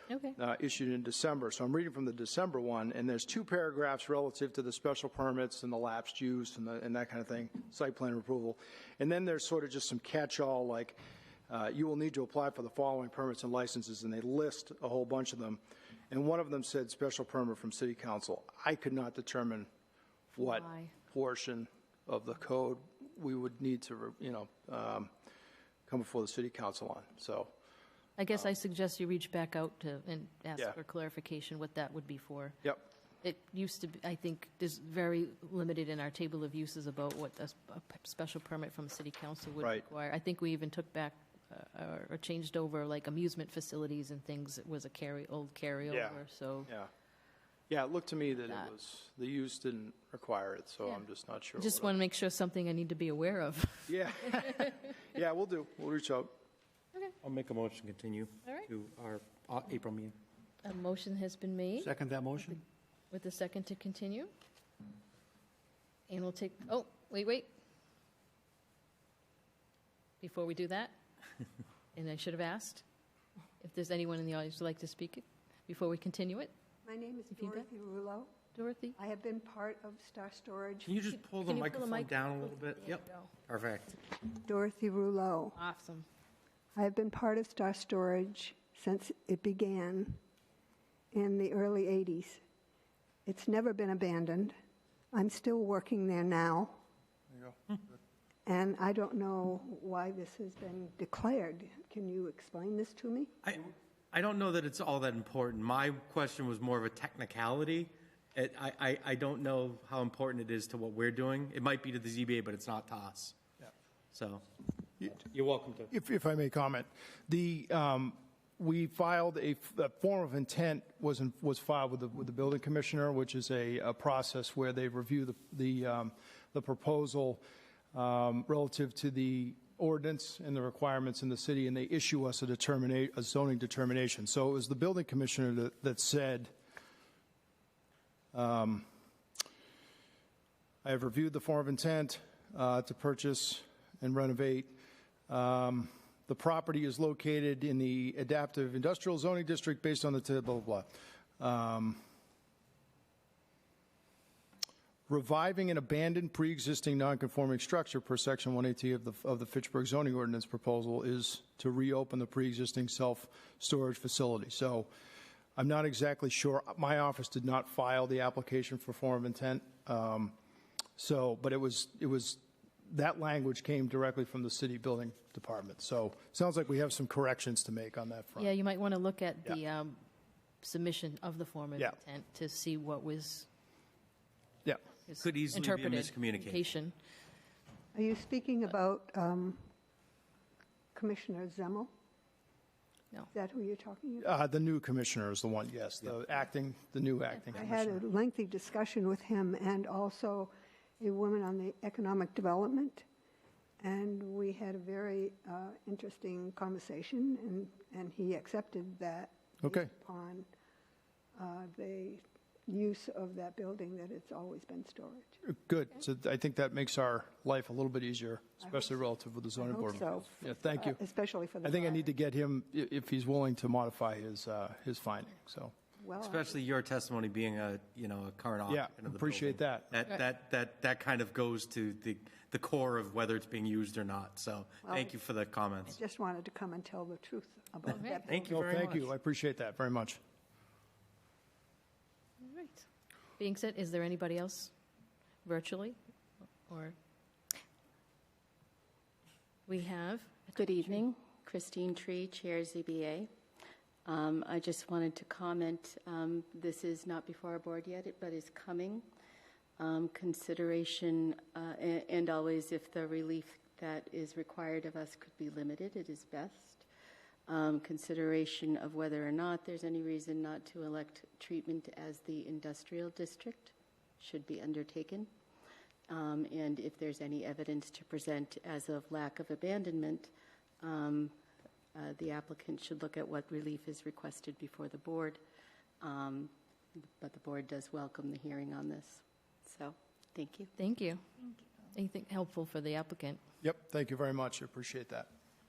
Okay. uh, issued in December. So I'm reading from the December one, and there's two paragraphs relative to the special permits and the lapsed use and, the, and that kind of thing, site plan approval. And then there's sort of just some catch-all like, uh, you will need to apply for the following permits and licenses, and they list a whole bunch of them. And one of them said special permit from city council. I could not determine what Why? portion of the code we would need to, you know, um, come before the city council on. So, I guess I suggest you reach back out to, and ask Um, Yeah. for clarification what that would be for. yep, It used to, be I think, is very limited in our table of uses about what a s- a p- special permit from city council would Right. require. I think we even took back uh, or- or changed over like amusement facilities and things. It was a carry, old carryover, so. yeah. Yeah, it looked to me that it That. was, the use didn't require it, so Yeah. I'm just not sure. Just what want to make sure something I need to be aware of. I- Yeah, yeah, we'll do, we'll reach out. I'll make a motion to continue All right. to our uh, April meeting. A motion has been made Second that motion? with a second to continue. And we'll take, oh, wait, wait. Before we do that, and I should have asked, if there's anyone in the audience who'd like to speak before we continue it. My name is If you Dorothy Rulo. Dorothy? I have been part of Star Storage. Can you just pull the Can you microphone mic- down a little bit? There you Yep, go. perfect. Dorothy Rulo. Awesome. I have been part of Star Storage since it began in the early 80s. It's never been abandoned. I'm still working there now. Hmm. And I don't know why this has been declared. Can you explain this to me? I, I don't know that it's all that important. My question was more of a technicality. It, I, I, I don't know how important it is to what we're doing. It might be to the ZBA, but it's not to us. So, you're welcome to. If, if I may comment, the, um, we filed a, the form of intent was, in- was filed with the, with the building commissioner, which is a, a process where they review the, the, um, the proposal, um, relative to the ordinance and the requirements in the city, and they issue us a determina, a zoning determination. So it was the building commissioner that, that said, um, I have reviewed the form of intent uh, to purchase and renovate. Um, The property is located in the adaptive industrial zoning district based on the, t- blah, blah, blah. Um, Reviving an abandoned pre-existing non-conforming structure per section 180 of the, of the Fitchburg zoning ordinance proposal is to reopen the pre-existing self-storage facility. So I'm not exactly sure. My office did not file the application for form of intent. Um, so, but it was, it was, that language came directly from the city building department. So sounds like we have some corrections to make on that Yeah, front. you might want to look at Yeah. the um, submission of the form of Yeah. intent to see what was Yeah. is Could easily be a interpreted. miscommunication. Communication. Are you Uh, speaking about um, Commissioner Zemmel? No. Is that who you're talking about? Uh, the new commissioner is the one, yes, the acting, the new acting I had commissioner. a lengthy discussion with him and also a woman on the economic development. And we had a very uh, interesting conversation, and, and he accepted that. Okay. based Upon uh, the use of that building, that it's always been storage. Good. So I think that makes our life a little bit easier, especially relative with the I zoning hope board. so. Yeah, thank you. Uh, Especially for the. I think I fire. need to get him, i- if he's willing to modify his, uh, his finding, so. Well, I- Especially your testimony being a, you know, a current Yeah, occupant of the appreciate building. that. That, that, that, that kind of goes to the, the core of whether it's being used or not. So, thank you for the comments. just wanted to come and tell the truth about that. Thank you No, very much. thank you. I appreciate that very much. All right. Being said, is there anybody else virtually or? We have, Good evening. Christine Tree, Chair ZBA. Um, I just wanted to comment, um, this is not before our board yet, but is coming. Um, Consideration, uh, a- and always if the relief that is required of us could be limited, it is best. Um, Consideration of whether or not there's any reason not to elect treatment as the industrial district should be undertaken um, and if there's any evidence to present as of lack of abandonment, um, uh, the applicant should look at what relief is requested before the board. Um, But the board does welcome the hearing on this. So, thank you. thank you. Anything helpful for the applicant? Yep, thank you very much. I appreciate that.